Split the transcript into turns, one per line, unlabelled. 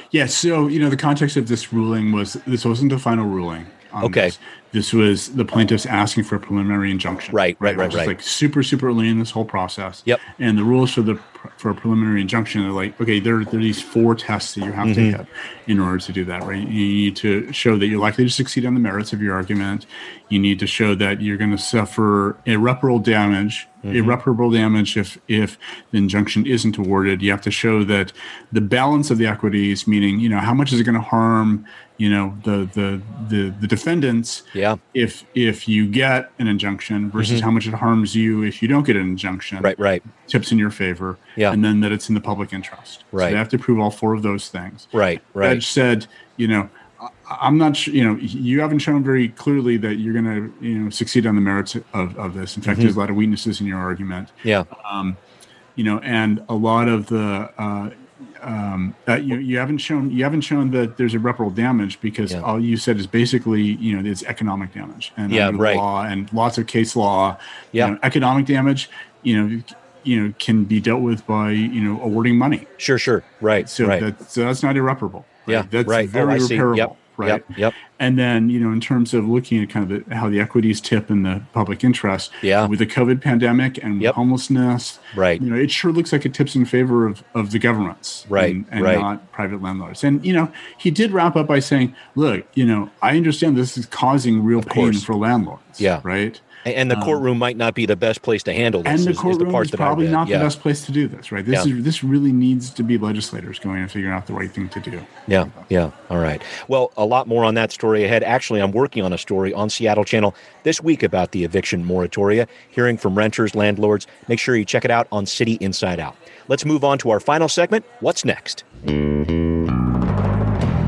Yeah. So, you know, the context of this ruling was this wasn't a final ruling.
Okay.
This. this. was the plaintiffs asking for a preliminary injunction.
Right, right, right, right.
is like super, super early in this whole process.
Yep.
And the rules for the for a preliminary injunction are like, okay, there, there are these four tests that you have
Mm-hmm.
to hit in order to do that, right? You need to show that you're likely to succeed on the merits of your argument. You need to show that you're going to suffer irreparable damage,
Mm-hmm.
irreparable damage if if the injunction isn't awarded. You have to show that the balance of the equities, meaning you know how much is it going to harm you know the the the, the defendants
Yeah.
if if you get an injunction versus how much it harms you if you don't get an injunction
Mm-hmm. Right, right,
tips in your favor
Yeah.
and then that it's in the public interest
Right.
so they have to prove all four of those things
right, right.
judge said you know i'm not sure you know you haven't shown very clearly that you're going to you know succeed on the merits of, of this in fact
Mm-hmm.
there's a lot of weaknesses in your argument
Yeah.
Um, you know, and a lot of the uh, um, that you you haven't shown you haven't shown that there's irreparable damage because
Yeah.
all you said is basically you know it's economic damage and
Yeah, right.
law and lots of case law. you
Yeah.
know, economic damage, you know, you know can be dealt with by you know awarding money.
Sure, sure. Right,
So
right.
that so that's not irreparable. right?
yeah,
that's
right.
very
oh,
repairable.
Yep,
Right.
Yep, yep.
And then, you know, in terms of looking at kind of the, how the equities tip in the public interest,
Yeah.
with the COVID pandemic and
Yep.
homelessness,
Right.
You know, it sure looks like it tips in favor of, of the governments,
Right,
and, and
right.
not private landlords. And you know, he did wrap up by saying, "Look, you know, I understand this is causing real pain
course.
for landlords,
Yeah.
right."
And, the courtroom might not be the best place to handle this.
Um, And the
is- is
courtroom
part
is,
that I
probably not
yeah.
the best place to do this, right? This
Yeah.
is this really needs to be legislators going and figuring out the right thing to do.
Yeah, yeah. All right. Well, a lot more on that story ahead. Actually, I'm working on a story on Seattle Channel this week about the eviction moratoria, hearing from renters, landlords. Make sure you check it out on City Inside Out. Let's move on to our final segment. What's next?